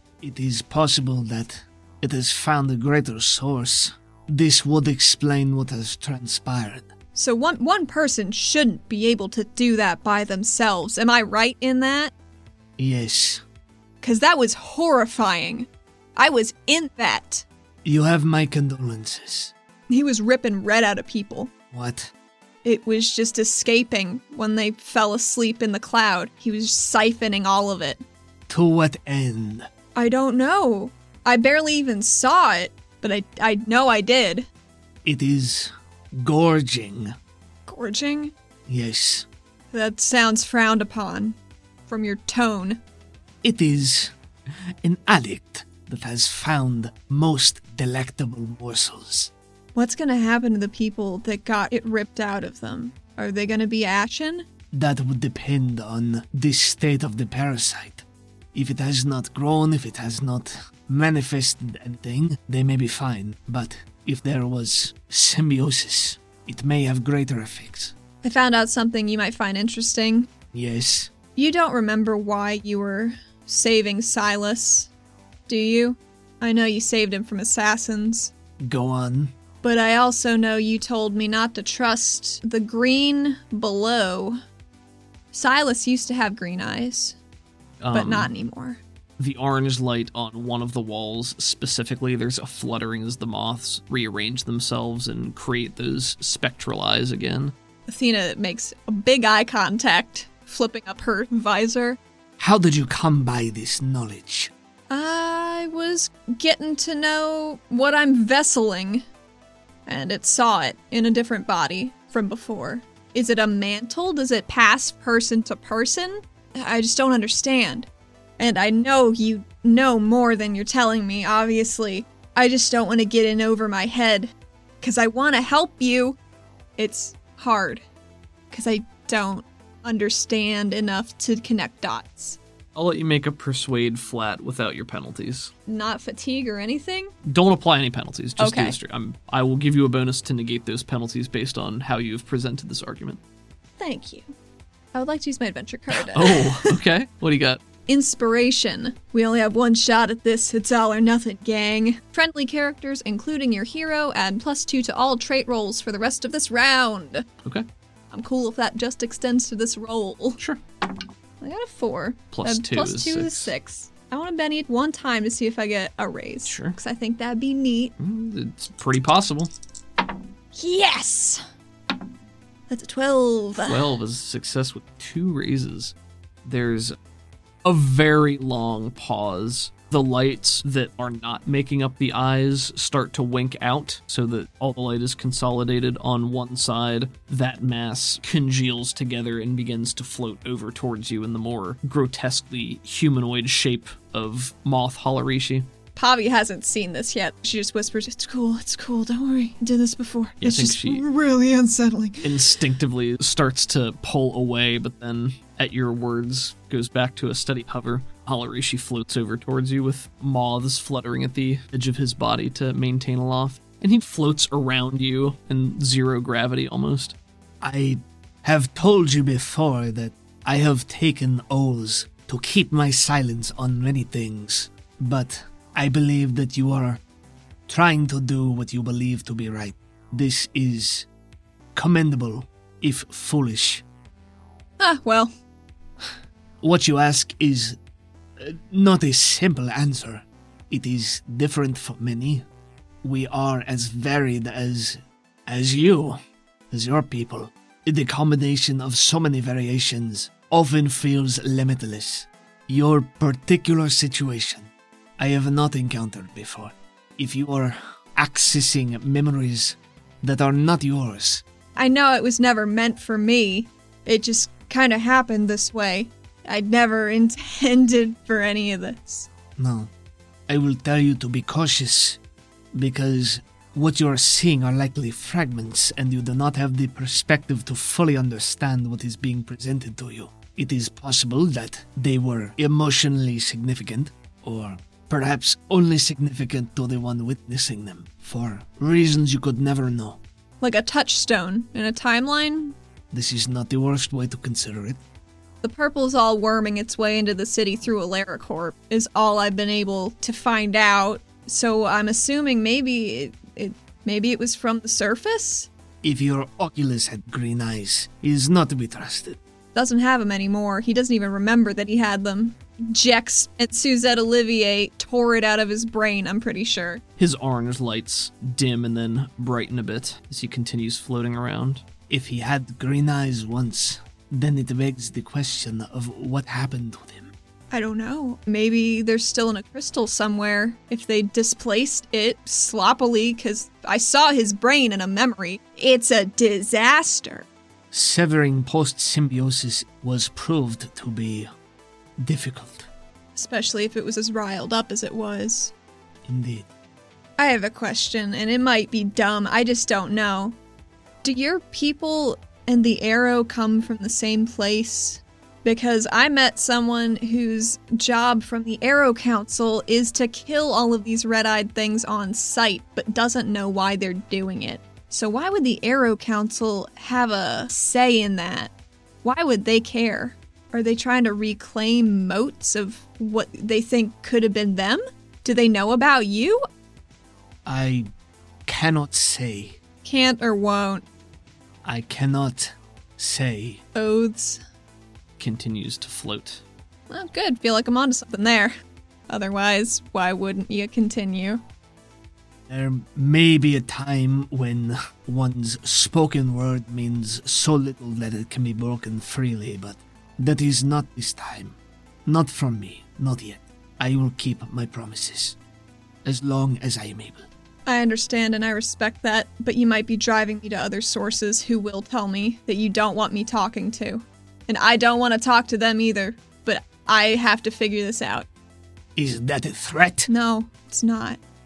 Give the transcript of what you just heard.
it is possible that it has found a greater source. This would explain what has transpired. So one one person shouldn't be able to do that by themselves. Am I right in that? Yes, Cuz that was horrifying. I was in that. you have my condolences. He was ripping red out of people. What? It was just escaping when they fell asleep in the cloud. He was siphoning all of it. To what end? I don't know. I barely even saw it, but I, I know I did. It is gorging. Gorging? Yes, That sounds frowned upon from your tone. it is an addict that has found most delectable morsels. What's gonna happen to the people that got it ripped out of them? Are they gonna be ashen? That would depend on the state of the parasite. If it has not grown, if it has not manifested anything, they may be fine. But if there was symbiosis, it may have greater effects. I found out something you might find interesting. Yes, You don't remember why you were saving Silas, do you? I know you saved him from assassins. go on. But I also know you told me not to trust the green below. Silas used to have green eyes, but Um, not anymore. the orange light on one of the walls specifically there's a fluttering as the moths rearrange themselves and create those spectral eyes again Athena makes a big eye contact, flipping up her visor. How did you come by this knowledge? I was getting to know what I'm vesseling, and it saw it in a different body from before. Is it a mantle? Does it pass person to person? I just don't understand. And I know you know more than you're telling me, obviously. I just don't want to get in over my head. Because I want to help you. It's hard. Because I don't understand enough to connect dots. I'll let you make a persuade flat without your penalties. Not fatigue or anything? Don't apply any penalties. Just do Okay. the straight. I'm, I will give you a bonus to negate those penalties based on how you've presented this argument. Thank you. I would like to use my adventure card. Oh, okay. What do you got? Inspiration. We only have one shot at this. It's all or nothing, gang. Friendly characters, including your hero, add plus two to all trait rolls for the rest of this round. Okay, I'm cool if that just extends to this roll. sure. I got a four. Plus Uh, two plus is two six. is six. I want to Benny it one time to see if I get a raise. Sure. Because I think that'd be neat. Mm, It's pretty possible. Yes! That's a 12. 12 is a success with two raises. There's a very long pause. The lights that are not making up the eyes start to wink out so that all the light is consolidated on one side. That mass congeals together and begins to float over towards you in the more grotesquely humanoid shape of Moth Holorishi. Pavi hasn't seen this yet. She just whispers, It's cool, it's cool, don't worry. I did this before. Yeah, I it's think just she- really unsettling. Instinctively starts to pull away, but then at your words goes back to a steady hover. Holorishi floats over towards you with moths fluttering at the edge of his body to maintain aloft. And he floats around you in zero gravity almost. I have told you before that I have taken oaths to keep my silence on many things, but I believe that you are trying to do what you believe to be right. This is commendable, if foolish. Ah, well, What you ask is uh, not a simple answer. It is different for many. We are as varied as as you, as your people. The combination of so many variations often feels limitless. Your particular situation, I have not encountered before. If you are accessing memories that are not yours, I know it was never meant for me. It just kind of happened this way. I never intended for any of this. No. I will tell you to be cautious because what you are seeing are likely fragments and you do not have the perspective to fully understand what is being presented to you. It is possible that they were emotionally significant or perhaps only significant to the one witnessing them for reasons you could never know. Like a touchstone in a timeline. This is not the worst way to consider it. The purple's all worming its way into the city through AlariCorp, is all I've been able to find out. So I'm assuming maybe it, it maybe it was from the surface? If your Oculus had green eyes, it is not to be trusted. Doesn't have them anymore. He doesn't even remember that he had them. Jex and Suzette Olivier tore it out of his brain, I'm pretty sure. His orange lights dim and then brighten a bit as he continues floating around. If he had green eyes once, then it begs the question of what happened to them. I don't know. Maybe they're still in a crystal somewhere. If they displaced it sloppily, because I saw his brain in a memory, it's a disaster. Severing post symbiosis was proved to be difficult, Especially if it was as riled up as it was. indeed. I have a question, and it might be dumb. I just don't know. Do your people and the arrow come from the same place? Because I met someone whose job from the Arrow Council is to kill all of these red eyed things on sight, but doesn't know why they're doing it. So, why would the Arrow Council have a say in that? Why would they care? Are they trying to reclaim moats of what they think could have been them? Do they know about you? I cannot say. Can't or won't. I cannot say. Oaths. Continues to float. Well, good. Feel like I'm onto something there. Otherwise, why wouldn't you continue? There may be a time when one's spoken word means so little that it can be broken freely, but that is not this time. Not from me, not yet. I will keep my promises. As long as I am able. I understand and I respect that, but you might be driving me to other sources who will tell me that you don't want me talking to. and I don't want to talk to them either, but I have to figure this out. Is that a threat? No, it's not.